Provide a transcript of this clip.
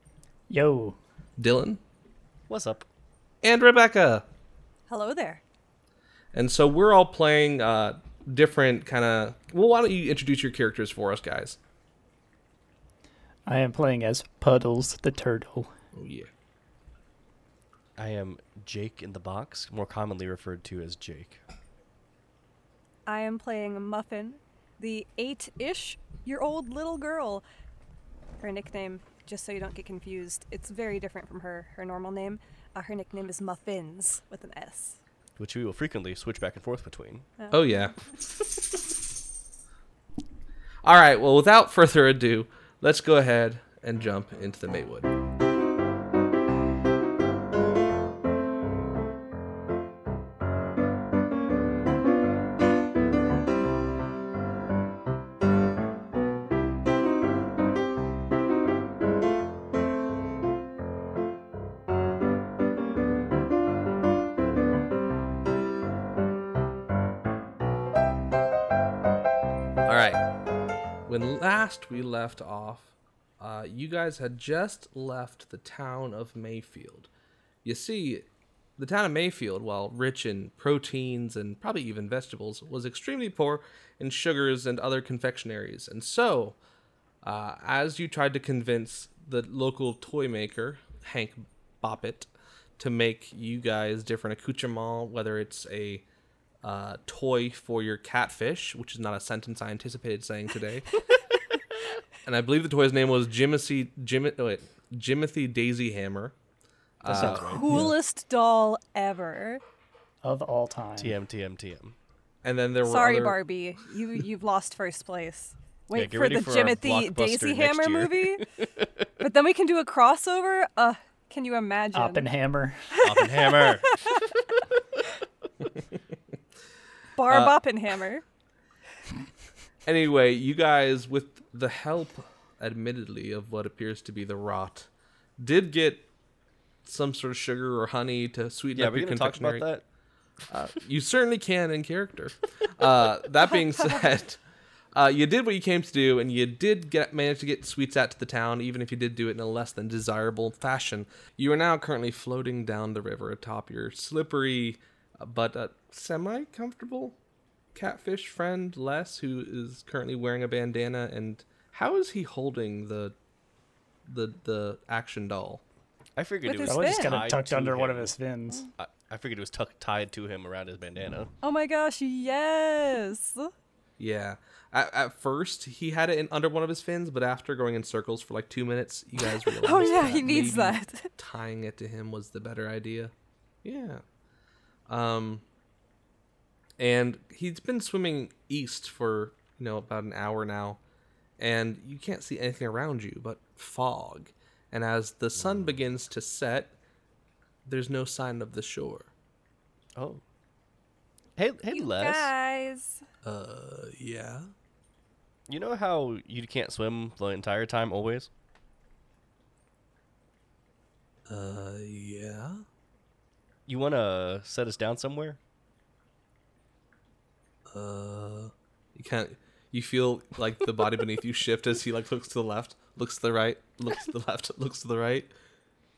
Yo. Dylan, What's up? and Rebecca. Hello there. And so we're all playing uh, different kind of. Well, why don't you introduce your characters for us, guys? I am playing as Puddles the Turtle. Oh yeah. I am Jake in the Box, more commonly referred to as Jake. I am playing Muffin, the eight ish year old little girl. Her nickname, just so you don't get confused, it's very different from her, her normal name. Uh, her nickname is Muffins with an S. which we will frequently switch back and forth between. Oh yeah. All right. Well, without further ado, let's go ahead and jump into the Maywood. All right. When last we left off, uh, you guys had just left the town of Mayfield. You see, the town of Mayfield, while rich in proteins and probably even vegetables, was extremely poor in sugars and other confectionaries. And so, uh, as you tried to convince the local toy maker, Hank Boppet, to make you guys different accoutrements, whether it's a uh, toy for your catfish, which is not a sentence I anticipated saying today. and I believe the toy's name was Jimothy, Jim, no, wait, Jimothy Daisy Hammer. That sounds right. Coolest doll ever. Of all time. TM, TM, TM. And then there were Sorry, other- Barbie. You, you've lost first place. Wait get for ready the for our Jimothy blockbuster Daisy next Hammer year. movie. but then we can do a crossover. Uh, can you imagine? Oppenheimer. Oppenheimer. Barb Oppenheimer. Anyway, you guys, with the help, admittedly, of what appears to be the rot, did get some sort of sugar or honey to sweeten yeah, up we're your going to talk about confectionery. that. you certainly can in character. Uh, that being said, uh, you did what you came to do, and you did get manage to get sweets out to the town, even if you did do it in a less than desirable fashion. You are now currently floating down the river atop your slippery, uh, but uh, semi comfortable catfish friend Les, who is currently wearing a bandana. And how is he holding the the the action doll? I figured it was With his That was just fin. kind of tied tucked to under one him. of his fins. I, I figured it was tuck, tied to him around his bandana. Oh my gosh, yes. Yeah. At, at first, he had it in, under one of his fins, but after going in circles for like two minutes, you guys realized. Oh yeah, that he needs maybe that. Tying it to him was the better idea. Yeah. Um. And he's been swimming east for you know about an hour now, and you can't see anything around you but fog. And as the sun begins to set, there's no sign of the shore. Oh. Hey, hey, Les. Guys. Uh, yeah. You know how you can't swim the entire time always? Uh, yeah. You want to set us down somewhere? uh you can't you feel like the body beneath you shift as he like looks to the left looks to the right looks to the left looks to the right